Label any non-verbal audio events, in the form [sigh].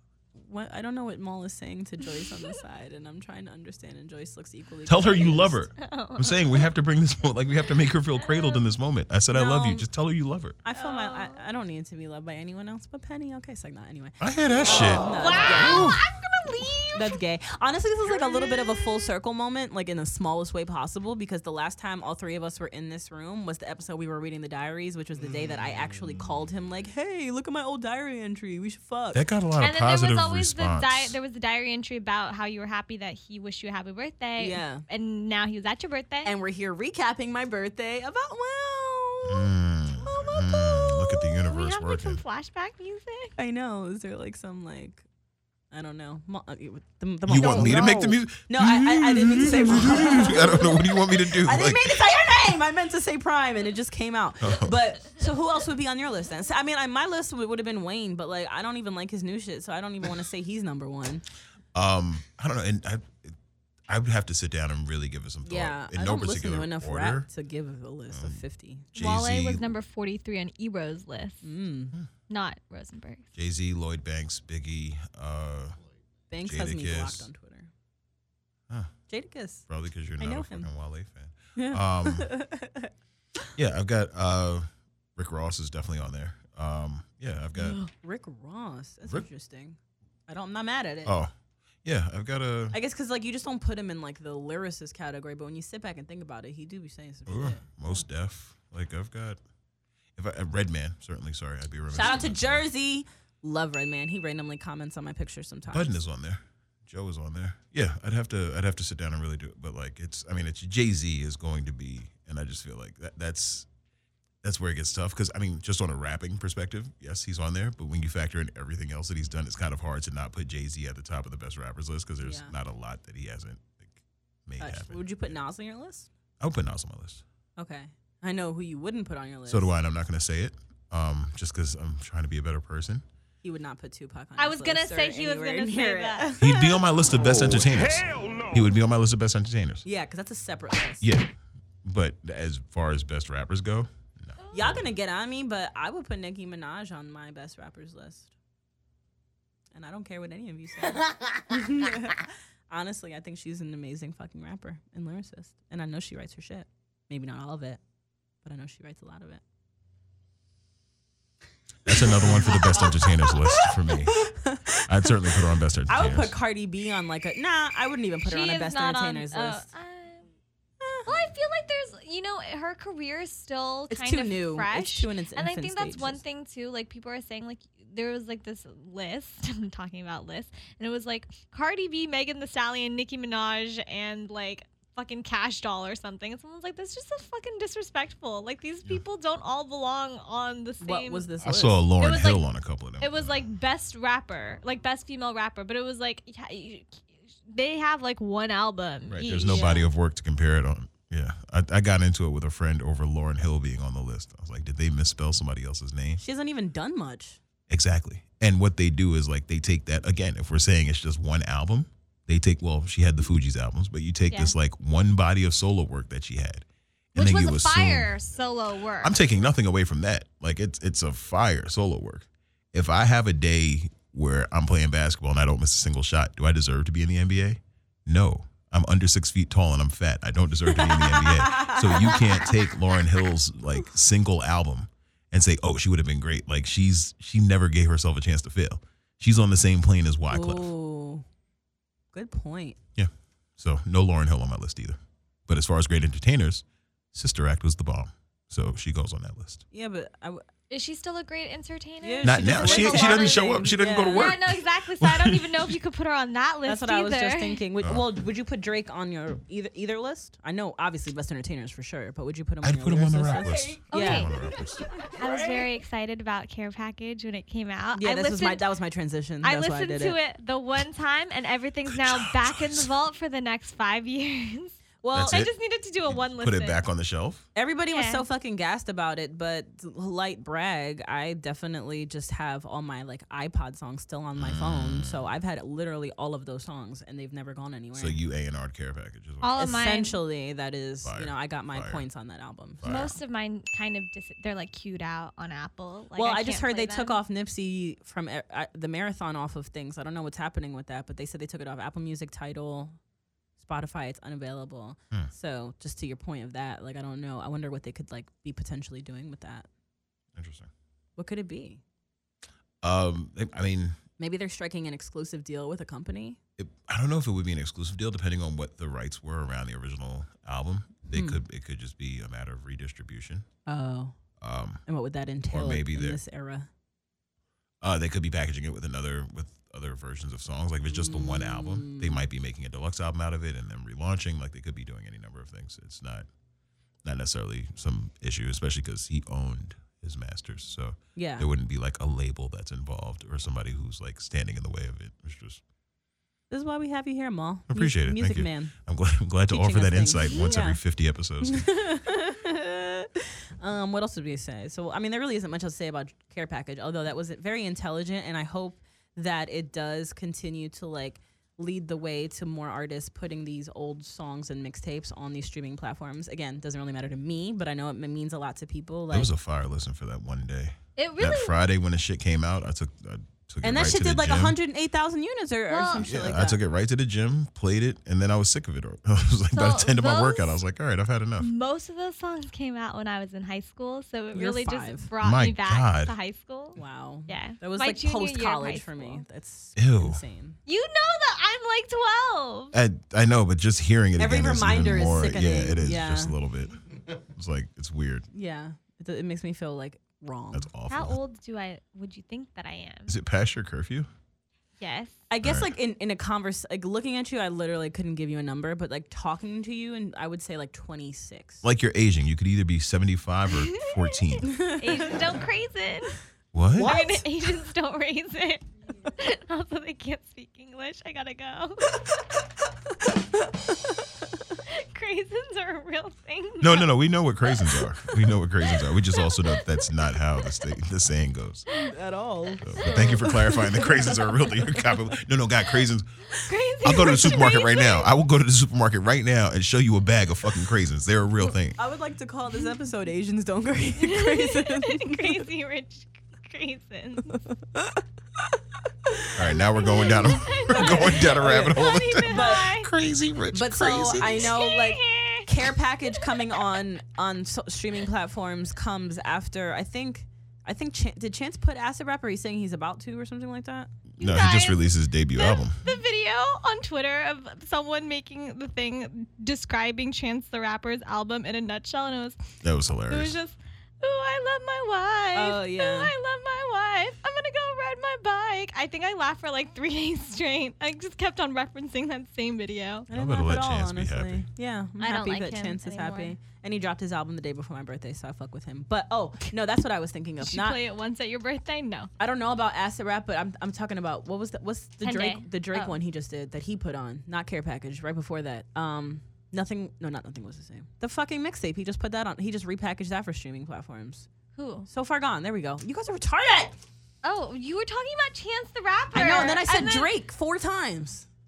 What I don't know what Maul is saying to Joyce on the side, and I'm trying to understand. And Joyce looks equally. Tell her you love confused. her. I'm saying we have to bring this mo- like we have to make her feel cradled in this moment. I said I love you. No. Just tell her you love her. I feel my. I, Oh. I don't need to be loved by anyone else but Penny. Okay, so not anyway. I hear that No, shit. that's gay. Wow, I'm gonna leave. That's gay. Honestly, this is like a little bit of a full circle moment, like in the smallest way possible, because the last time all three of us were in this room was the episode we were reading the diaries, which was the day that I actually Mm. called him, like, hey, look at my old diary entry. We should fuck. That got a lot And then of there positive was always response. the di- there was the diary entry about how you were happy that he wished you a happy birthday. Yeah. And now he was at your birthday. and we're here recapping my birthday about, wow. Mm, Oh my mm, look at the we universe have like some working. flashback music. I know. Is there like some, like, I don't know. Mo- uh, it- The, the You mo- want me to make the no. music? No, I, I, I didn't mean to [laughs] say Prime. I don't know. What do you want me to do? [laughs] I didn't Like, Oh. mean to say your name. I meant to say Prime, and it just came [laughs] out. But so who else would be on your list then? So, I mean, I, my list would, would have been Wayne, but like [laughs] Oh, I don't even like his new shit, so I don't even want to say he's number one. um, I don't know. And I, I would have to sit down and really give it some thought. Yeah, in I no don't listen particular to enough order. Mm. rap to give a list of fifty. Wale Jay-Z, was number 43 on Ero's list, Mm. not Rosenberg's. Jay Z, Lloyd Banks, Biggie, uh, Banks has me blocked Jadakiss. on Twitter. Huh. Jadakiss. probably because you're I not know a him. fucking Wale fan. Um, [laughs] yeah, I've got uh, Rick Ross is definitely on there. Um, yeah, I've got. [gasps] Rick Ross. That's Rick- interesting. I don't. I'm not mad at it. Oh, yeah, I've got a. I guess because like you just don't put him in like the lyricist category, but when you sit back and think about it, he do be saying some Ooh, shit. most deaf. Like I've got. If I, uh, Redman, certainly. Sorry, I'd be remiss. Shout out if to not to say- Jersey. Love Red Man. He randomly comments on my picture sometimes. Budden is on there. Joe is on there. Yeah, I'd have to I'd have to sit down and really do it. But like it's I mean it's Jay Z is going to be, and I just feel like that that's that's where it gets tough because I mean just on a rapping perspective, yes he's on there, but when you factor in everything else that he's done, it's kind of hard to not put Jay Z at the top of the best rappers list because there's Yeah. not a lot that he hasn't like made Touch. happen. Would you put Nas on your list? I would put Nas on my list. Okay. I know who you wouldn't put on your list. So do I, and I'm not going to say it, um, just because I'm trying to be a better person. He would not put Tupac on. I his was going to list or say he was anywhere going to near it. say [laughs] that. He'd be on my list of best entertainers. He would be on my list of best entertainers. Yeah, because that's a separate list. Yeah, but as far as best rappers go, no. Y'all gonna get on me, but I would put Nicki Minaj on my best rappers list. And I don't care what any of you say. [laughs] Honestly, I think she's an amazing fucking rapper and lyricist. And I know she writes her shit. Maybe not all of it, but I know she writes a lot of it. That's another one for the best entertainers list for me. I'd certainly put her on best I entertainers. would put Cardi B on like a nah, I wouldn't even put her on She a is best not on- entertainers oh, list. um, well, I feel like there's, you know, her career is still It's kind too of new. It's fresh. too in its and I infant think that's one stages. thing too. Like people are saying, like there was like this list. [laughs] I'm talking about lists, and it was like Cardi B, Megan The Stallion, Nicki Minaj, and like fucking Cash Doll or something. And someone's like, that's just so fucking disrespectful. Like these people don't all belong on the same. What was this I list? saw Lauren It was Hill like- on a couple of them. It was like best rapper, like best female rapper, but it was like yeah, you- they have like one album. right. each. There's no body of work to compare it on. Yeah, I, I got into it with a friend over Lauren Hill being on the list. I was like, did they misspell somebody else's name? She hasn't even done much. Exactly. And what they do is like they take that again. If we're saying it's just one album, they take well, she had the Fuji's albums, but you take Yeah. this like one body of solo work that she had, and Which then was you a assume fire solo work. I'm taking nothing away from that. Like it's it's a fire solo work. If I have a day where I'm playing basketball and I don't miss a single shot, do I deserve to be in the NBA? No. I'm under six feet tall and I'm fat. I don't deserve to be in the NBA. So you can't take Lauren Hill's like single album and say, "Oh, she would have been great." Like she's she never gave herself a chance to fail. She's on the same plane as Wyclef. Ooh. Good point. Yeah. So no Lauren Hill on my list either. But as far as great entertainers, Sister Act was the bomb. So she goes on that list. Yeah, but I w- Is she still a great entertainer? Yeah, Not She now. does She like a she lot doesn't of show up. things. She doesn't go to Yeah. work. Yeah, no, exactly. So I don't even know if you could put her on that [laughs] list. That's what I was just either. thinking. Oh. Would, well, would you put Drake on your either either list? I know, obviously, best entertainers for sure, but would you put him? I'd on put your him on the lyricist rap list. Okay. Yeah, On the rap list. [laughs] [laughs] I was very excited about Care Package when it came out. yeah. I This listened, was my that was my transition. I That's why I listened did to it. the one time, [laughs] and everything's now back in the vault for the next five [laughs] years. Well, That's I it. just needed to do a one listen. Put it back on the shelf. everybody was Yeah. so fucking gassed about it, but light brag, I definitely just have all my like iPod songs still on my phone, so I've had literally all of those songs, and they've never gone anywhere. Ah. So you A and R care package. Is what All of mine. Essentially, that is Fire. you know I got my Fire. points on that album. Most of mine kind of dis- they're like queued out on Apple. Like, well, I, I, just can't heard play they took them. off Nipsey from uh, uh, the marathon off of things. I don't know what's happening with that, but they said they took it off Apple Music, Title, Spotify. It's unavailable. Hmm. So, just to your point of that, like I don't know. I wonder what they could like be potentially doing with that. Interesting. What could it be? Um, I mean, Maybe they're striking an exclusive deal with a company. it, I don't know if it would be an exclusive deal, depending on what the rights were around the original album. Hmm. They could it could just be a matter of redistribution. Oh, Um, and what would that entail? maybe in they're- this era. uh, they could be packaging it with another with other versions of songs. Like if it's just the one album, they might be making a deluxe album out of it and then relaunching. Like they could be doing any number of things. It's not not necessarily some issue, especially because he owned his masters. So Yeah. there wouldn't be like a label that's involved or somebody who's like standing in the way of it. It's just This is why we have you here, Mal. I appreciate it. Music Thank you. man. I'm glad I'm glad to Teaching offer us that things. insight once Yeah. every [laughs] 50 episodes. um, what else did we say? So, I mean, there really isn't much else to say about care package, although that was very intelligent, and I hope that it does continue to like lead the way to more artists putting these old songs and mixtapes on these streaming platforms. Again, doesn't really matter to me, but I know it m- means a lot to people. That Like, was a fire listen for that one day. It really. That Friday when the shit came out, I took I took and that it right shit to the did like gym. 108,000 units or, or Well- some shit Yeah, like I that. took it right to the gym, played it, and then I was sick of it. [laughs] I was like, by Oh, So the end of my those- workout, I was like, all right, I've had enough. most of those songs came out when I was in high school, so it You're really five. just brought My me back God. to high school. Wow. Yeah. That was My like junior year of post college high for me. school. That's Ew. insane. You know that I'm like 12. I, I know, but just hearing it Every again reminder is, is even more, sickening. Yeah, it is Yeah. just a little bit. It's like it's weird. Yeah. It, it makes me feel like wrong. That's awful. How old do I would you think that I am? Is it past your curfew? Yes. I guess like in, in a converse like looking at you, I literally couldn't give you a number, but like talking to you and I would say like twenty six. Like you're aging. You could either be 75 or 14. Asians don't craze it. [laughs] what? I mean, Asians don't raise it. [laughs] also, they can't speak English. I gotta [laughs] go. Craisins are a real thing. No, no, no. We know what craisins are. We know what craisins are. We just also know that that's not how the, sta- the saying goes. at all. So, but thank you for clarifying that craisins are really your copy. No, no, God, craisins. Craisins I'll go to are the supermarket right crazy. now. I will go to the supermarket right now and show you a bag of fucking craisins. They're a real thing. I would like to call this episode Asians Don't [laughs] Crazy. [laughs] Crazy. Crazy rich [laughs] craisins. [laughs] All right, now we're going down. A, [laughs] we're going down a rabbit hole. Not even high. Crazy rich but so crazy. I know Oh, like care package coming on on so- streaming platforms comes after I think I think Chan- did Chance put Acid Rap or he's saying he's about to or something like that. no, he just guys- released his debut album. the video on Twitter of someone making the thing describing Chance the Rapper's album in a nutshell, and it was That was it was hilarious. just, "Ooh, I love my wife. Oh, yeah. Ooh, I love my wife. I'm gonna go ride my bike." I think I laughed for like [laughs] three days straight. I just kept on referencing that same video. I didn't better laugh let at all, Chance be honestly. happy. Yeah, I'm I don't happy like that him Chance is happy. anymore. And he dropped his album the day before my birthday, so I fuck with him. But oh no, that's what I was thinking Did of. you Not play it once at your birthday? No. I don't know about acid rap, but I'm I'm talking about what was the what's the Ten Drake Day. the Drake Oh. one he just did that he put on, not Care Package, right before that. Um, nothing. No, not nothing was the same. The fucking mixtape he just put that on. He just repackaged that for streaming platforms. Who? So far gone. There we go. You guys are retarded. Oh, you were talking about Chance the Rapper. I know. And then I said Drake four times.